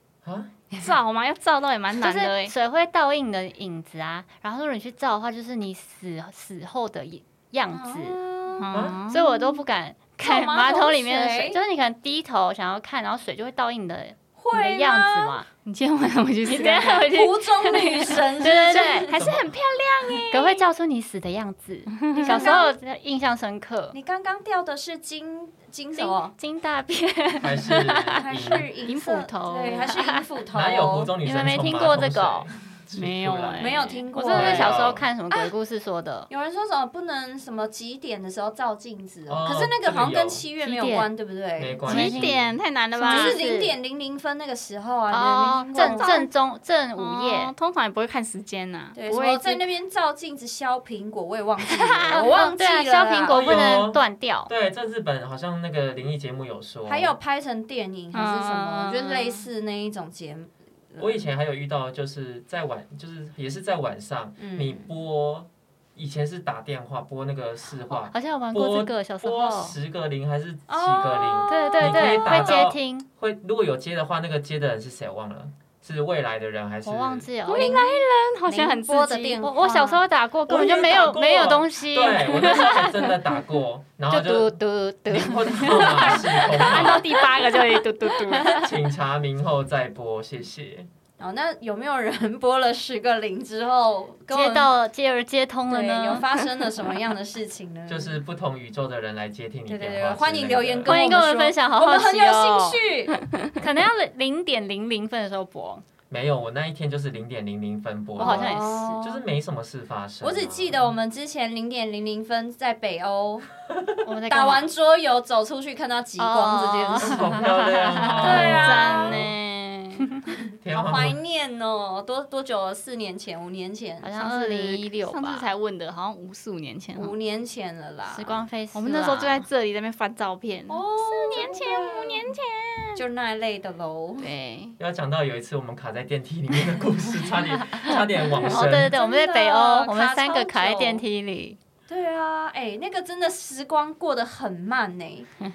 啊，照嘛要照到也蛮就难的是欸，水会倒映你的影子啊。然后如果你去照的话，就是你死死后的样子。嗯，啊嗯，所以我都不敢看照马马桶桶里面的水，水就是你可能低头想要看，然后水就会倒映你的你的会样子吗？嘛。你今天晚上回去啊你试等一看下看，回去，湖中女神对是不是对对，还是怎么很漂亮哎，可会照出你死的样子。小时候印象深刻， 你刚刚掉的是金金什么？金大便，还是还银？是银银色斧头对，还是银斧 头？哪有湖中女你生们没从听马过桶这个哦水没有出来欸没有听过我欸？真的是小时候看什么鬼故事说的，有人说什么不能什么几点的时候照镜子哦哦，可是那个好像这个跟有七月没几有点关，对不没对？关没系， 几点太难了吧什？么就是意思零点零零分那个时候啊，哦你们，正听过吗正中正午夜哦，通常也不会看时间呐，对，不什会么一直在那边照镜子削苹果，我也忘记 了，我忘记对啊，了削啦。苹果不能断掉，哎对，这日本好像那个灵异节目有说，还有拍成电影还是什么，嗯就是类似那一种节目。我以前还有遇到，就是在晚，就是也是在晚上，嗯你播以前是打电话拨那个市话，好像有玩过这个小时拨候，十个零还是几个零？哦对对对，你可以打会接到听，会如果有接的话，那个接的人是谁忘了？是未来的人还是？我忘记了，我来好像很刺播的激电话，我我小时候打过，根本就我没也打有过没有东西，对，我那时候还 真的打过，然后就嘟就嘟嘟，零后号码啊 是空按 到号，第八个就会嘟嘟嘟。 请查明后再拨，谢谢。哦，那有没有人播了十个零之后跟我接到接而接通了对有呢。发生了什么样的事情呢？ 就是不同宇宙的人来接听你嗯对电话对之类对，的。欢迎留言跟欢迎跟我我们分享好好我们很奇有哦兴 趣。可能要零点零零分的时候播，没有，我那一天就是零点零零分播的，我好像也是哦就是没什么事发生啊、我只记得我们之前零点零零分在北欧我们在干嘛打完桌游走出去看到极光这件哦事。 好漂亮哦！对啊，赞呢。天好皇怀后念哦，多多久了？四年前、五年前，好像上次2016上吧次才问的，好像五四五年前哦。五年前了啦。时光飞逝啦。我们那时候就在这里在那边翻照片。哦，四年前、五年前，就那一类的喽。对，要讲到有一次我们卡在电梯里面的故事，差 点差点往哦，对对生。对，我们在真的啊北欧，我们卡三超个卡在久电梯里，对啊，哎、那个真的时光过得很慢呢、